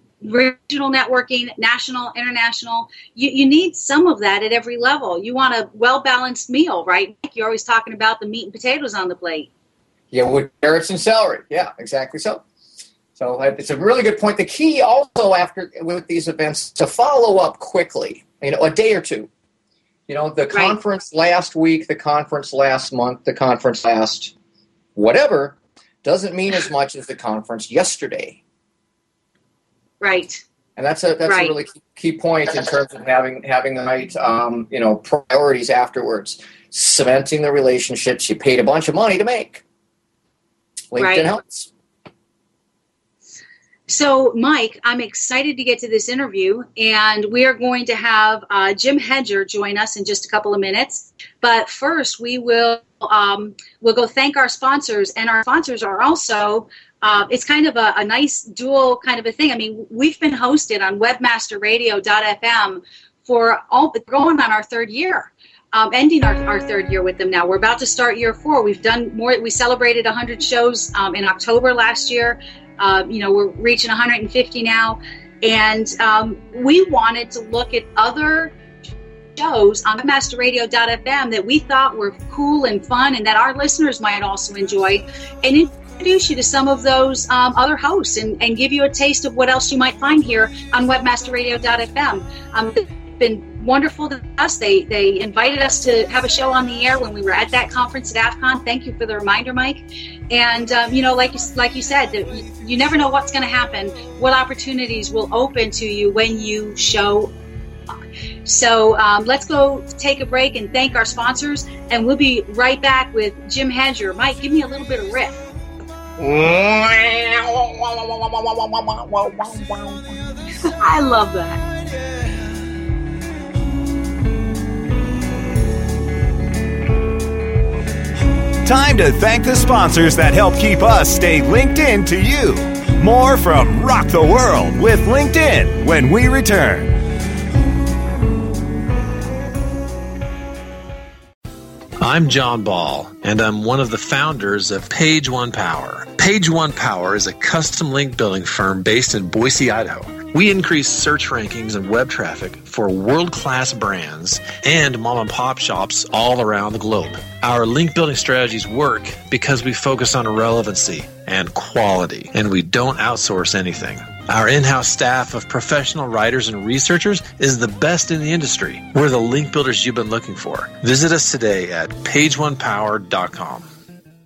regional networking national international. You, you need some of that at every level. You want a well balanced meal right? You're always talking about the meat and potatoes on the plate. Yeah with carrots and celery. Yeah exactly so. So uh, it's a really good point. The key also after with these events to follow up quickly you know a day or two. You know, the conference right. last week, the conference last month, the conference last whatever doesn't mean as much as the conference yesterday. Right. And that's a that's right. a really key point in terms of having having the right um, you know priorities afterwards, cementing the relationships you paid a bunch of money to make. LinkedIn right. helps. So, Mike, I'm excited to get to this interview, and we are going to have uh, Jim Hedger join us in just a couple of minutes. But first, we will um, we'll go thank our sponsors, and our sponsors are also. Uh, it's kind of a, a, nice dual kind of a thing. I mean, we've been hosted on WebmasterRadio.fm for all going on our third year. Um, ending our, our third year with them now. We're about to start year four. We've done more. We celebrated 100 shows um, in October last year. Uh, you know, we're reaching 150 now. And um, we wanted to look at other shows on masterradio.fm that we thought were cool and fun and that our listeners might also enjoy and introduce you to some of those um, other hosts and, and, give you a taste of what else you might find here on webmasterradio.fm. Um, it's been wonderful to us. They, they invited us to have a show on the air when we were at that conference at AFCON. Thank you for the reminder, Mike. And um, you know, like like you said, you never know what's going to happen. What opportunities will open to you when you show up. So um, let's go take a break and thank our sponsors, and we'll be right back with Jim Hedger. Mike, give me a little bit of riff. I love that. Time to thank the sponsors that help keep us stay linked in to you. More from Rock the World with LinkedIn when we return. I'm Jon Ball, and I'm one of the founders of Page One Power. Page One Power is a custom link building firm based in Boise, Idaho. We increase search rankings and web traffic for world class brands and mom and pop shops all around the globe. Our link building strategies work because we focus on relevancy and quality, and we don't outsource anything. Our in house staff of professional writers and researchers is the best in the industry. We're the link builders you've been looking for. Visit us today at pageonepower.com.